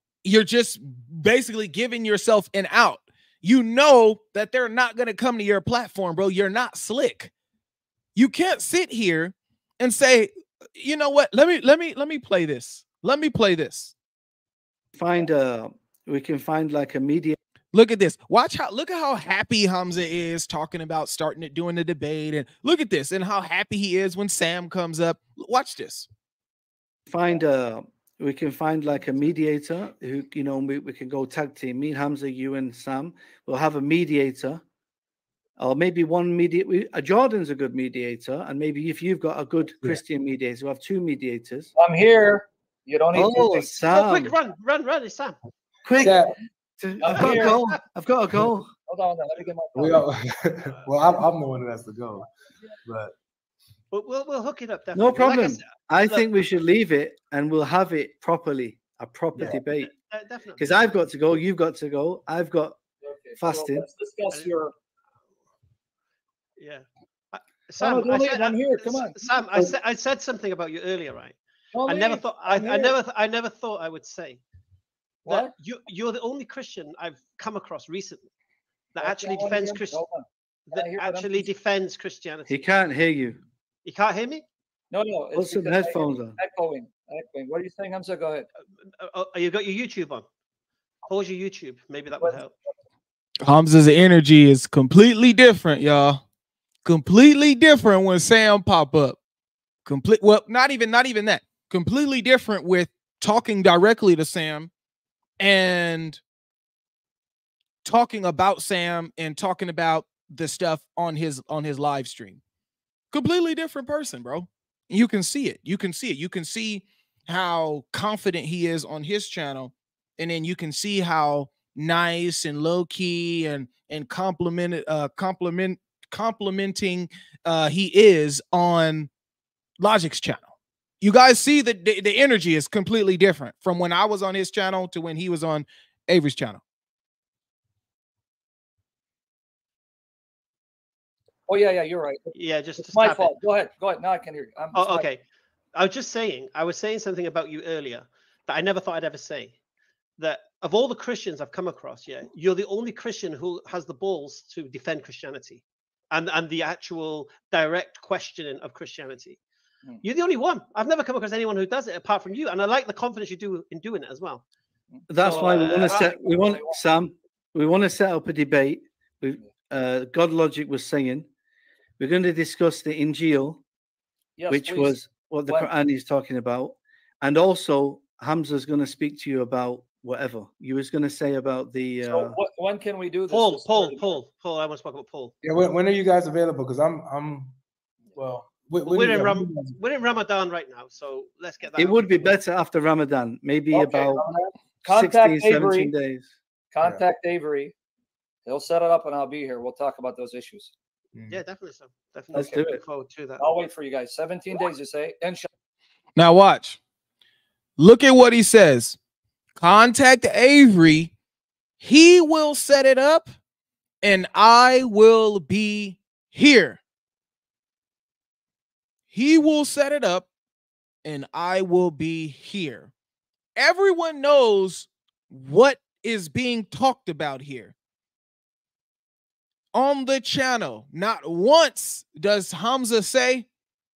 You're just basically giving yourself an out. You know that they're not going to come to your platform, bro. You're not slick. You can't sit here and say, "You know what? Let me let me let me play this. Let me play this. Find a we can find like a media Look at this. Watch how look at how happy Hamza is talking about starting it doing the debate and look at this and how happy he is when Sam comes up. Watch this. find a we can find like a mediator who you know we, we can go tag team me and hamza you and sam we'll have a mediator or maybe one mediator we, uh, jordan's a good mediator and maybe if you've got a good christian mediator we'll have two mediators I'm here. You don't need oh to. Oh, sam quick, run, run, run. It's Sam. quick Yeah, to- I'm i've got to here. go i've got to go Hold on, let me get my we phone. all, well, I'm, I'm the one that has to go, but We'll, we'll, we'll hook it up. Definitely. no Like I problem said, i look- think we should leave it and we'll have it properly a proper Yeah. debate uh, definitely. because i've got to go you've got to go i've got Okay, so fasting. Let's discuss your. Yeah. I- No, no, Sam, I said, I'm here, come on. Sam, I Oh. said I said something about you earlier, right? Don't I never thought I, I'm I here. never th- I never thought I would say What? that you you're the only Christian I've come across recently that What? actually defends hear? Christian that wanna hear what I'm actually defends Christianity. he can't hear you You can't hear me? No, no. it's put some I am headphones on Echoing, echoing. What are you saying, Hamza? Go ahead. Uh, uh, you got your YouTube on. Pause your YouTube. Maybe that would help. Hamza's energy is completely different, y'all. Completely different when Sam pop up. Complete well, not even not even that. Completely different with talking directly to Sam and talking about Sam and talking about the stuff on his on his live stream. Completely different person, bro. You can see it. You can see it. You can see how confident he is on his channel and then you can see how nice and low key and and complimented uh compliment complimenting uh he is on Logic's channel. You guys see that the, the energy is completely different from when I was on his channel to when he was on Avery's channel. Oh yeah, yeah. You're right. Yeah, just It's to my tap it. fault. Go ahead. Go ahead. Now I can hear you. I'm, Oh, okay. I was just saying, I was saying something about you earlier that I never thought I'd ever say. That of all the Christians I've come across, yeah, you're the only Christian who has the balls to defend Christianity and, and the actual direct questioning of Christianity. Hmm. You're the only one. I've never come across anyone who does it apart from you. And I like the confidence you do in doing it as well. That's So, why we uh, want to uh, set. We want Sam. We want to set up a debate. We, uh, God Logic was saying we're going to discuss the Injil, Yes, which please. was what the When- Quran is talking about, and also Hamza's going to speak to you about whatever you was going to say about the. So Uh, what, when can we do this? Paul, This Paul, Saturday? Paul, Paul. I want to talk about Paul. yeah, when, when are you guys available? Because I'm I'm well, What, We're in yeah, Ram- what do you We're in Ramadan right now, so let's get that. It out would be the way. better after Ramadan, maybe Okay, about Contact 16, Avery. 17 days. Contact Avery. He'll set it up and I'll be here. We'll talk about those issues. Mm. Yeah, definitely so. Definitely. Let's do it. Forward to that. I'll wait for you guys. 17 days, you say? And Now watch. Look at what he says. Contact Avery. He will set it up and I will be here. He will set it up and I will be here. Everyone knows what is being talked about here. On the channel, not once does Hamza say,